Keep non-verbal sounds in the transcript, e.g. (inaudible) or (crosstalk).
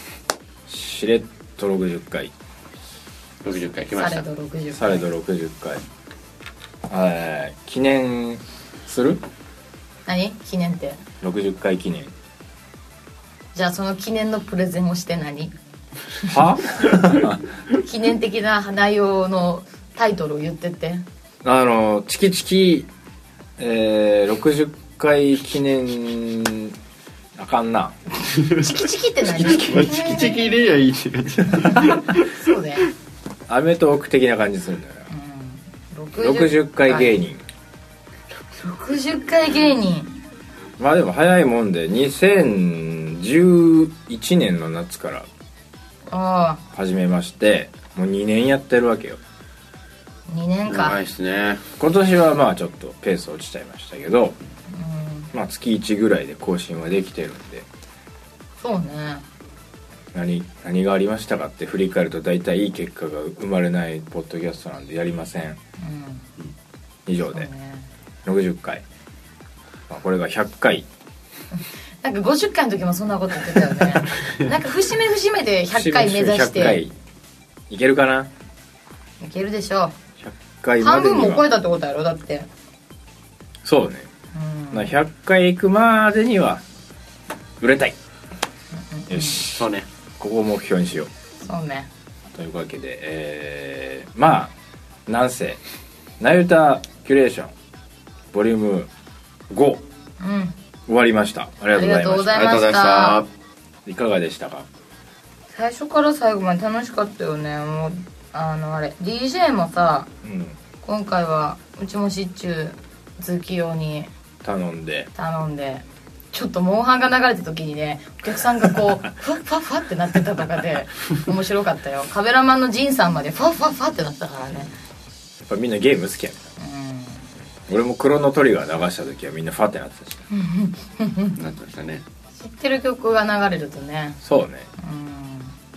しれっと60回60回来まさしれたど60されど60回はい記念する何記念って60回記念じゃあその記念のプレゼンをして何は記念的な内容のタイトルを言ってってあのチキチキ、えー、60回記念あかんなチキチキって何まあチキチキ入れりゃいいって感じそうね、アメトーク的な感じするんだよなうん、 60回芸人60回芸人まあでも早いもんで2011年の夏からあ始めましてもう2年やってるわけよあ2年長かいっすね今年はまあちょっとペース落ちちゃいましたけど、まあ月1ぐらいで更新はできてるんでそうね何何がありましたかって振り返ると大体いい結果が生まれないポッドキャストなんでやりませんうん以上そうでね60回、まあ、これが100回なんか50回の時もそんなこと言ってたよねなんか節目節目で100回目指し100て回いけるかないけるでしょ100回うま半でに分も超えはたってことやろだってそうねうんまあ100回行くまでには売れたいよしそうねここを目標にしようそうねというわけで、えーまあなんせ「ナユタキュレーション」ボリューム5うん終わりましたありがとうございましたあありりがとうごがとうござざいいままししたたいかがでしたか最初から最後まで楽しかったよねもうあのあれ DJ もさうん今回はうちもしっちゅう月用に頼んで頼んでちょっとモンハンが流れた時にねお客さんがこう (laughs) ふわっふわっふわってなってた中で面白かったよカメラマンのジンさんまでふわっふわっふわってなったからねやっぱみんなゲーム好きやね俺もクロノトリガー流した時はみんなファってなってたしなってましたねうん知ってる曲が流れるとねそうね